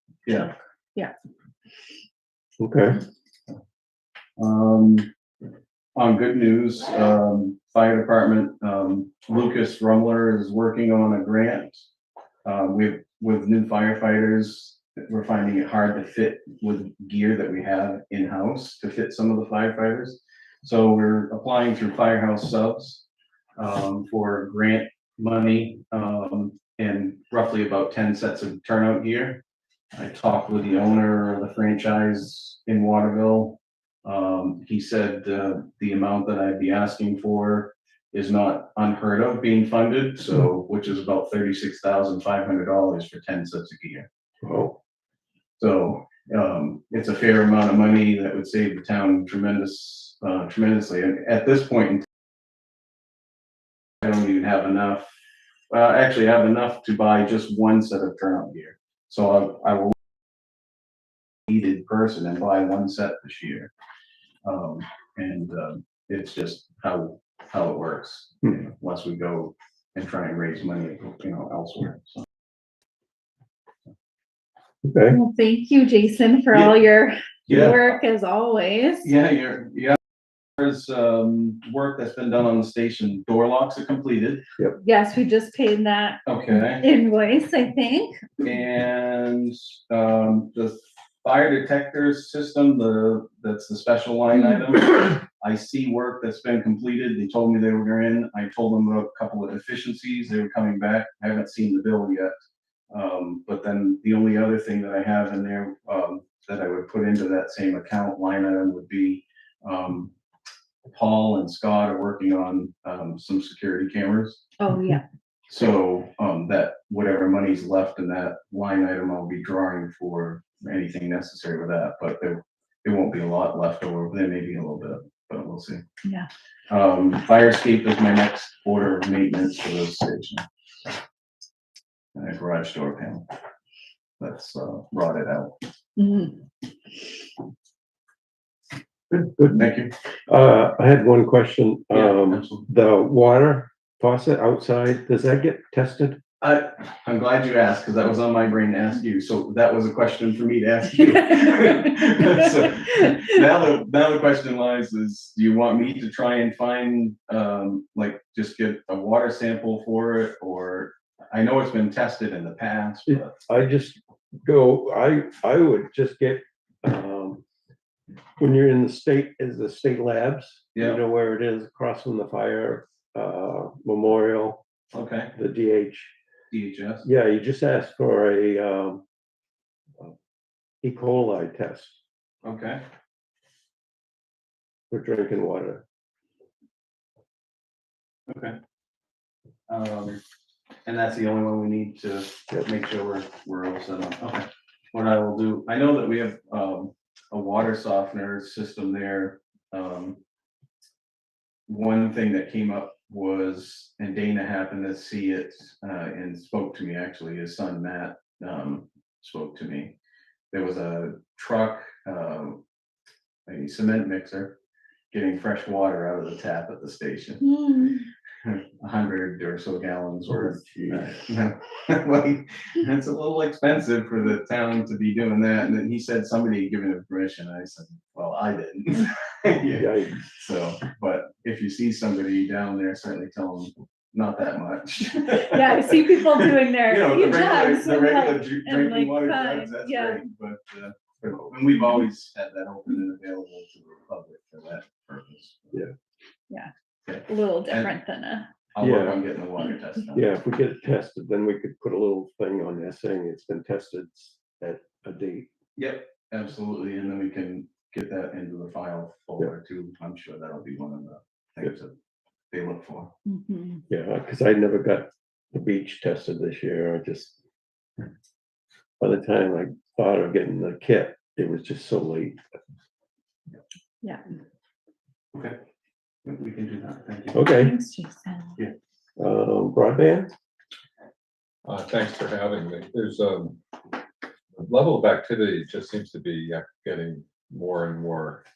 Yeah. Okay, Um, on good news, um, fire department, um, Lucas Rumler is working on a grant. Uh, with, with new firefighters, we're finding it hard to fit with gear that we have in-house to fit some of the firefighters. So we're applying through Firehouse Subs, um, for grant money, um, and roughly about ten sets of turnout gear. I talked with the owner of the franchise in Waterville, um, he said, uh, the amount that I'd be asking for is not unheard of being funded, so, which is about thirty-six thousand five hundred dollars for ten sets of gear. well, So, um, it's a fair amount of money that would save the town tremendous, uh, tremendously, and at this point in I don't even have enough, well, actually, I have enough to buy just one set of turnout gear, so I, I will needed person and buy one set this year. Um, and, um, it's just how, how it works, you know, once we go and try and raise money, you know, elsewhere, so. okay, Well, thank you, Jason, for Yeah. all your work as always. Yeah, you're, yeah. There's, um, work that's been done on the station. Door locks are completed. Yes, we just paid that Okay. invoice, I think. And, um, the fire detector system, the, that's the special line item. I see work that's been completed. They told me they were in. I told them about a couple of efficiencies. They were coming back. I haven't seen the bill yet. Um, but then the only other thing that I have in there, um, that I would put into that same account line item would be, um, Paul and Scott are working on, um, some security cameras. Oh, yeah. So, um, that, whatever money's left in that line item, I'll be drawing for anything necessary with that, but there, there won't be a lot left over, there may be a little bit, but we'll see. Yeah. Um, fire escape is my next order of maintenance for the station. And a garage door panel. That's, uh, rotted out. Mhm. good, good. Thank you. Uh, I had one question, Yeah, um, absolutely. the water faucet outside, does that get tested? I, I'm glad you asked, because that was on my brain to ask you, so that was a question for me to ask you. So, Now, the, now the question lies is, do you want me to try and find, um, like, just get a water sample for it, or? I know it's been tested in the past, but, I just go, I, I would just get, um, when you're in the state, is the state labs? Yeah. You know where it is, across from the fire, uh, memorial, okay, the DH. DHS, Yeah, you just ask for a, um, E. coli test okay, for drinking water. okay. Um, and that's the only one we need to Yep. make sure we're, we're all set up, okay. What I will do, I know that we have, um, a water softener system there, um. One thing that came up was, and Dana happened to see it, uh, and spoke to me, actually, his son Matt, um, spoke to me. There was a truck, um, a cement mixer, getting fresh water out of the tap at the station, Hmm. a hundred or so gallons worth. Right. Like, it's a little expensive for the town to be doing that, and then he said somebody had given him permission, I said, well, I didn't. Yeah, Yikes. so, but if you see somebody down there, certainly tell them, not that much. Yeah, I see people doing their You know, the few regular, jugs the and regular like- ju- and drinking like water five, jugs, that's yeah. great, but, uh, but- and we've always had that open and available to the public for that purpose. a little different than a, I'll work Yeah. on getting the water test done. Yeah, if we get it tested, then we could put a little thing on there saying it's been tested at a date. Yep, absolutely, and then we can get that into the file folder too, I'm sure that'll be one of the things that they look for. Mhm. Yeah, because Uh, I never got the beach tested this year. I just. By the time I thought of getting the kit, it was just so late. Okay, we can do that, thank you. Okay, thanks, Jason. um, broadband? Uh, thanks for having me. There's, um, the level of activity just seems to be uh, getting more and more.